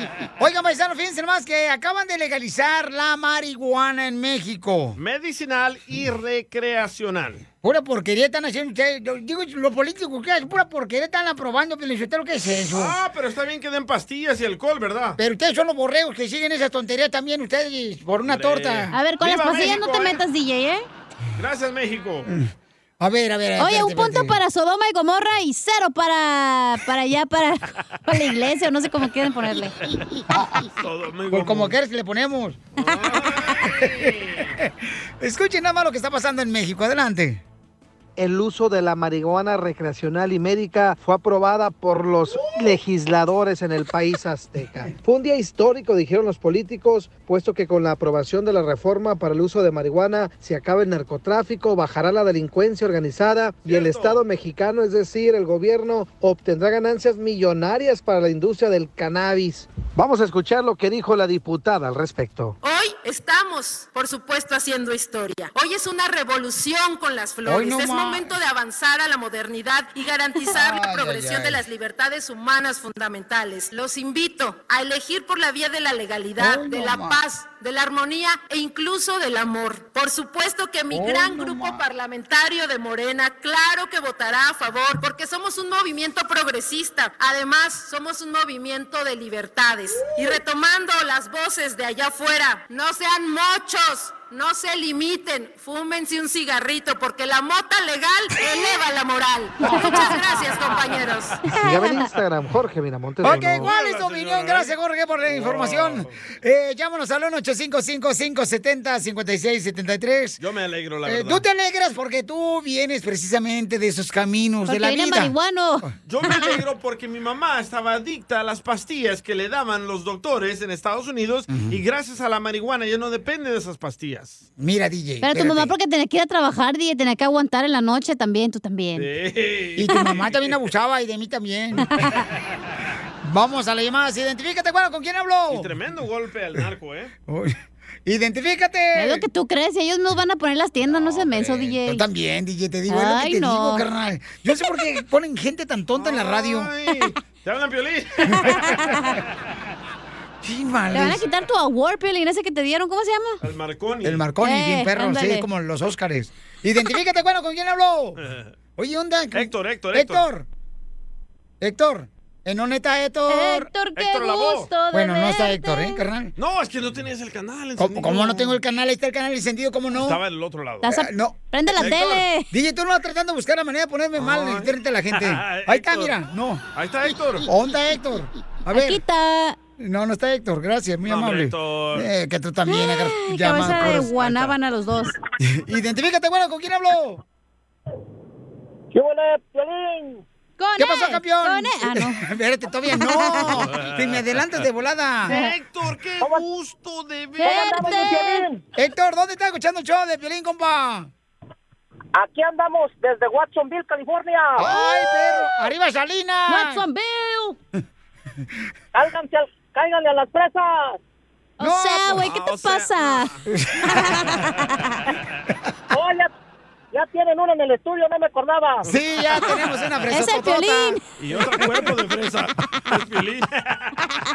Oigan, paisano, fíjense más que acaban de legalizar la marihuana en México. Medicinal y recreacional. Pura porquería están haciendo ustedes. Yo digo, los políticos, ¿qué hacen? Pura porquería están aprobando, Pelichotero, ¿qué es eso? Ah, pero está bien que den pastillas y alcohol, ¿verdad? Pero ustedes son los borregos que siguen esa tontería también, ustedes, por una Hombre. torta. A ver, con las ¡Viva pastillas no México, te eh! metas, DJ, ¿eh? Gracias, México. A ver, a ver. a ver, Oye, espérate, un punto espérate. para Sodoma y Gomorra y cero para, para allá, para, para la iglesia, o no sé cómo quieren ponerle. Pues como quieres le ponemos. Escuchen nada más lo que está pasando en México. Adelante. el uso de la marihuana recreacional y médica fue aprobada por los legisladores en el país azteca. Fue un día histórico, dijeron los políticos, puesto que con la aprobación de la reforma para el uso de marihuana se acaba el narcotráfico, bajará la delincuencia organizada y el Estado mexicano, es decir, el gobierno, obtendrá ganancias millonarias para la industria del cannabis. Vamos a escuchar lo que dijo la diputada al respecto. Hoy estamos, por supuesto, haciendo historia. Hoy es una revolución con las Hoy flores. no es más. momento de avanzar a la modernidad y garantizar la Ay, progresión ay, ay. de las libertades humanas fundamentales. Los invito a elegir por la vía de la legalidad, Hoy de no la más. paz, de la armonía e incluso del amor. Por supuesto que mi Hoy gran Oh, no grupo más. parlamentario de Morena, claro que votará a favor, porque somos un movimiento progresista. Además, somos un movimiento de libertades. Y retomando las voces de allá afuera, no sean mochos. No se limiten, fúmense un cigarrito porque la mota legal eleva la moral. Muchas gracias, compañeros. Sígame en Instagram, Jorge Miramontes. Ok, uno. ¿cuál es tu ¿eh? opinión? Gracias, Jorge, por la información. Eh, llámanos al 1-855-570-5673. Yo me alegro, la Eh, verdad. tú te alegras porque tú vienes precisamente de esos caminos de la vida. Yo me alegro porque mi mamá estaba adicta a las pastillas que le daban los doctores en Estados Unidos y gracias a la marihuana ya no depende de esas pastillas. Mira, DJ. Pero tu mamá, porque tenía que ir a trabajar, DJ, tenía que aguantar en la noche también, tú también. Y tu mamá también abusaba y de mí también. Vamos a la llamada. Identifícate, bueno, ¿con quién habló? Y tremendo golpe al narco, ¿eh? Oh. Identifícate. Es lo que tú crees, y ellos nos van a poner las tiendas, no, se me hizo, DJ. Yo también, DJ, te digo, es lo que Ay, te no. digo, carnal. Yo no sé por qué ponen gente tan tonta en la radio. ¿Te hablan, Piolín? Sí, Le van a quitar tu award, Piolín, ese que te dieron, ¿cómo se llama? El Marconi. El Marconi, Eh, bien perro, ándale. sí, como los Óscares. Identifícate, bueno, ¿con quién habló? Oye, ¿onda? Héctor, Héctor, Héctor. Héctor. ¿En dónde está Héctor? Héctor, qué Héctor Lavoe. gusto de Bueno, no está verte. Héctor, ¿eh, carnal? No, es que no tenías el canal. ¿Cómo, cómo no tengo el canal? Ahí está el canal encendido, ¿cómo no? Estaba del otro lado. Eh, no. ¡Prende la Héctor. tele. DJ, tú no vas tratando de buscar la manera de ponerme mal en internet a la gente. Ahí está, Héctor. mira. No. Ahí está Héctor. ¿Onda, Héctor? A ver. Aquí está. No, no está Héctor. Gracias, muy No, hombre, amable. Héctor. Eh, que tú también agarras Ay, llamadas cabeza de raras. guanábana los dos. Identifícate, bueno, ¿con quién hablo? ¿Qué huele, Piolín? ¿Qué pasó, campeón? con él. Ah, no. Espérate, todavía no. Te me adelantas de volada. Héctor, qué gusto de Héctor, ¿dónde estás escuchando el show de Piolín, compa? Aquí andamos desde Watsonville, California. ¡Ay, perro! ¡Arriba Salinas! ¡Watsonville! ¡Cálganse al, cáiganle a las presas! O sea, pues. güey, ¿qué te pasa? ¡Oh, ya, ya tienen uno en el estudio, no me acordaba! Sí, ya tenemos una fresa. ¡Es el Piolín! Y otro cuerpo de fresa.